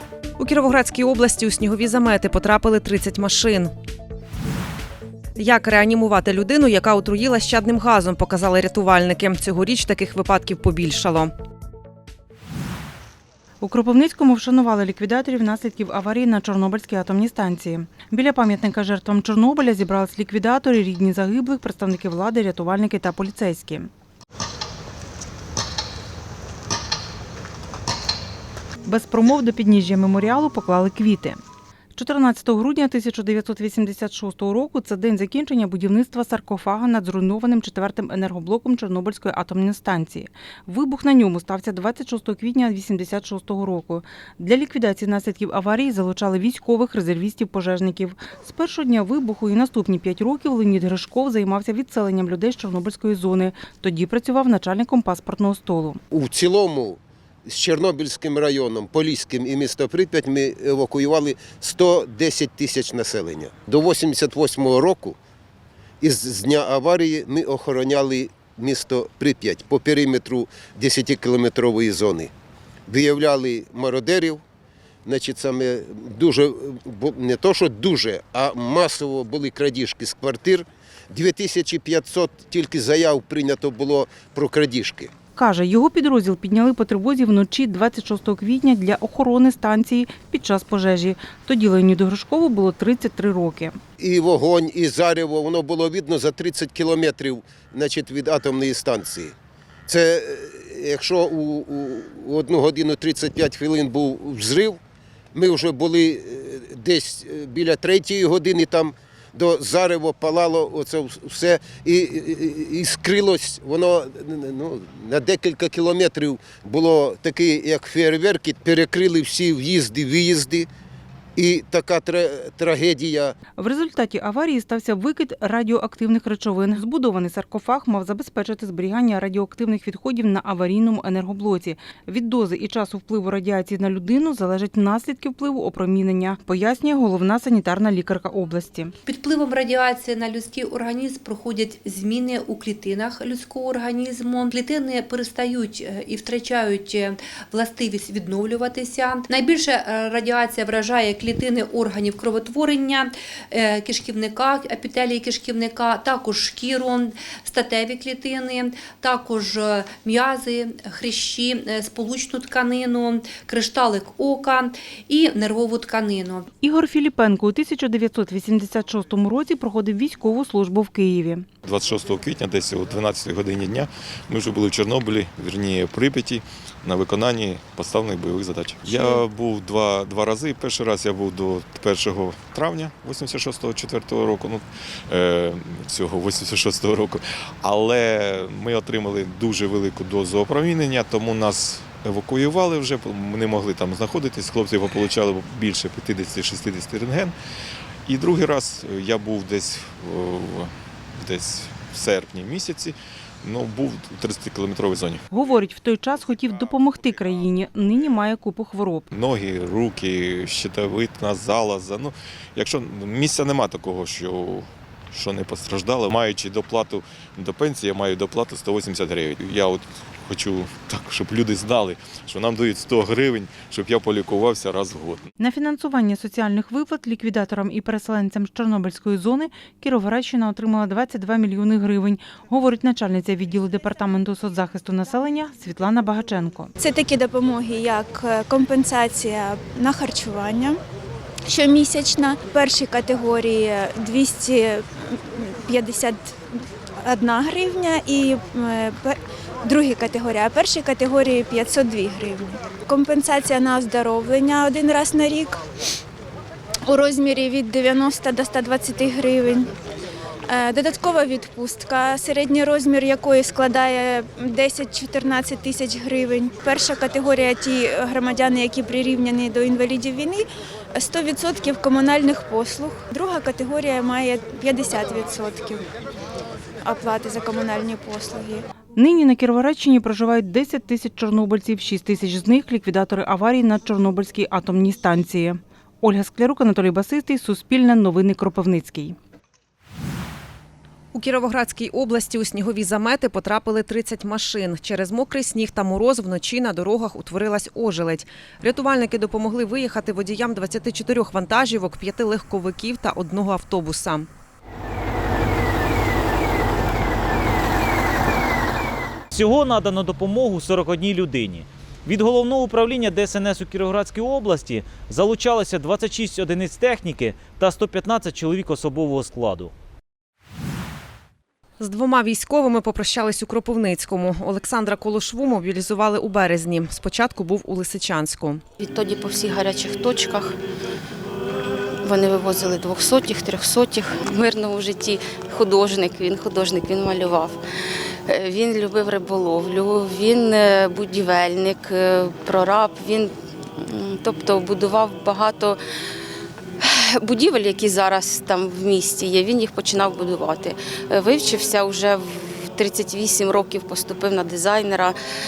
У Кіровоградській області у снігові замети потрапили 30 машин. Як реанімувати людину, яка отруїла щадним газом, показали рятувальники. Цьогоріч таких випадків побільшало. У Кропивницькому вшанували ліквідаторів наслідків аварії на Чорнобильській атомній станції. Біля пам'ятника жертвам Чорнобиля зібрались ліквідатори, рідні загиблих, представники влади, рятувальники та поліцейські. Без промов до підніжжя меморіалу поклали квіти. 14 грудня 1986 року це день закінчення будівництва саркофага над зруйнованим четвертим енергоблоком Чорнобильської атомної станції. Вибух на ньому стався 26 квітня 1986 року. Для ліквідації наслідків аварії залучали військових, резервістів, пожежників. З першого дня вибуху і наступні 5 років Леонід Гришков займався відселенням людей з Чорнобильської зони. Тоді працював начальником паспортного столу. У цілому з Чорнобильським районом, Поліським і місто Прип'ять ми евакуювали 110 тисяч населення. До 88-го року із дня аварії ми охороняли місто Прип'ять по периметру 10-кілометрової зони. Виявляли мародерів, значить, саме дуже, не то, що дуже, а масово були крадіжки з квартир. 2500 тільки заяв прийнято було про крадіжки. Каже, його підрозділ підняли по тривозі вночі 26 квітня для охорони станції під час пожежі. Тоді Леоніду Гришкову було 33 роки. і вогонь, і зарево, воно було видно за 30 кілометрів значить, від атомної станції. Це е, якщо у, у, у одну годину 35 хвилин був взрив, ми вже були е, десь е, біля третьої години там до зарево палало оце все і, і, і скрилось, воно ну, на декілька кілометрів було таке, як фейерверки, перекрили всі в'їзди, виїзди. І така тра- трагедія. В результаті аварії стався викид радіоактивних речовин. Збудований саркофаг мав забезпечити зберігання радіоактивних відходів на аварійному енергоблоці. Від дози і часу впливу радіації на людину залежать наслідки впливу опромінення, пояснює головна санітарна лікарка області. Під впливом радіації на людський організм проходять зміни у клітинах людського організму. Клітини перестають е, і втрачають е, властивість відновлюватися. Найбільше е, радіація вражає клітини органів кровотворення, е, кишківника, епітелії кишківника, також шкіру, статеві клітини, також е, м'язи, хрящі, е, сполучну тканину, кришталик ока і нервову тканину. Ігор Філіпенко у 1986 році проходив військову службу в Києві. 26 квітня, десь о 12 годині дня, ми вже були в Чорнобилі, вірніше Прип'яті, на виконанні поставлених бойових задач. Я був два, два рази. Перший раз я був до 1 травня 86-го, 4 року, ну, е, цього 86-го року. Але ми отримали дуже велику дозу опромінення, тому нас евакуювали вже, ми не могли там знаходитись. Хлопці отримали більше 50-60 рентген. І другий раз я був десь десь в серпні місяці, ну був у 30-кілометровій зоні. Говорить, в той час хотів допомогти країні. Нині має купу хвороб. Ноги, руки, щитовидна, залоза. Ну, якщо місця нема такого, що, що не постраждало. Маючи доплату до пенсії, я маю доплату 180 гривень. Я от хочу так, щоб люди знали, що нам дають 100 гривень, щоб я полікувався раз в год. На фінансування соціальних виплат ліквідаторам і переселенцям з Чорнобильської зони Кіровоградщина отримала 22 мільйони гривень, говорить начальниця відділу департаменту соцзахисту населення Світлана Багаченко. Це такі допомоги, як е, компенсація на харчування щомісячна. Першій категорії 251 гривня і е, другій категорії, а першій категорії 502 гривні. Компенсація на оздоровлення один раз на рік у розмірі від 90 до 120 гривень. Е, Додаткова відпустка, середній розмір якої складає 10-14 тисяч гривень. Перша категорія ті громадяни, які прирівняні до інвалідів війни, 100% комунальних послуг. Друга категорія має 50% оплати за комунальні послуги. Нині на Кіровоградщині проживають 10 тисяч чорнобильців, 6 тисяч з них ліквідатори аварій на Чорнобильській атомній станції. Ольга Склярук, Анатолій Басистий, Суспільне новини Кропивницький. У Кіровоградській області у снігові замети потрапили 30 машин. Через мокрий сніг та мороз вночі на дорогах утворилась ожеледь. Рятувальники допомогли виїхати водіям 24 вантажівок, п'яти легковиків та одного автобуса. Всього надано допомогу 41 людині. Від головного управління ДСНС у Кіровоградській області залучалося 26 одиниць техніки та 115 чоловік особового складу. З двома військовими попрощались у Кропивницькому. Олександра Колошву мобілізували у березні. Спочатку був у Лисичанську. Відтоді по всіх гарячих точках вони вивозили двохсотих, трьохсотих в мирному житті. Художник, він художник, він малював. Е, Він любив риболовлю, він е, будівельник, е, прораб, він тобто будував багато будівель, які зараз там в місті є. Він їх починав будувати. Е, Вивчився вже в 38 років, поступив на дизайнера.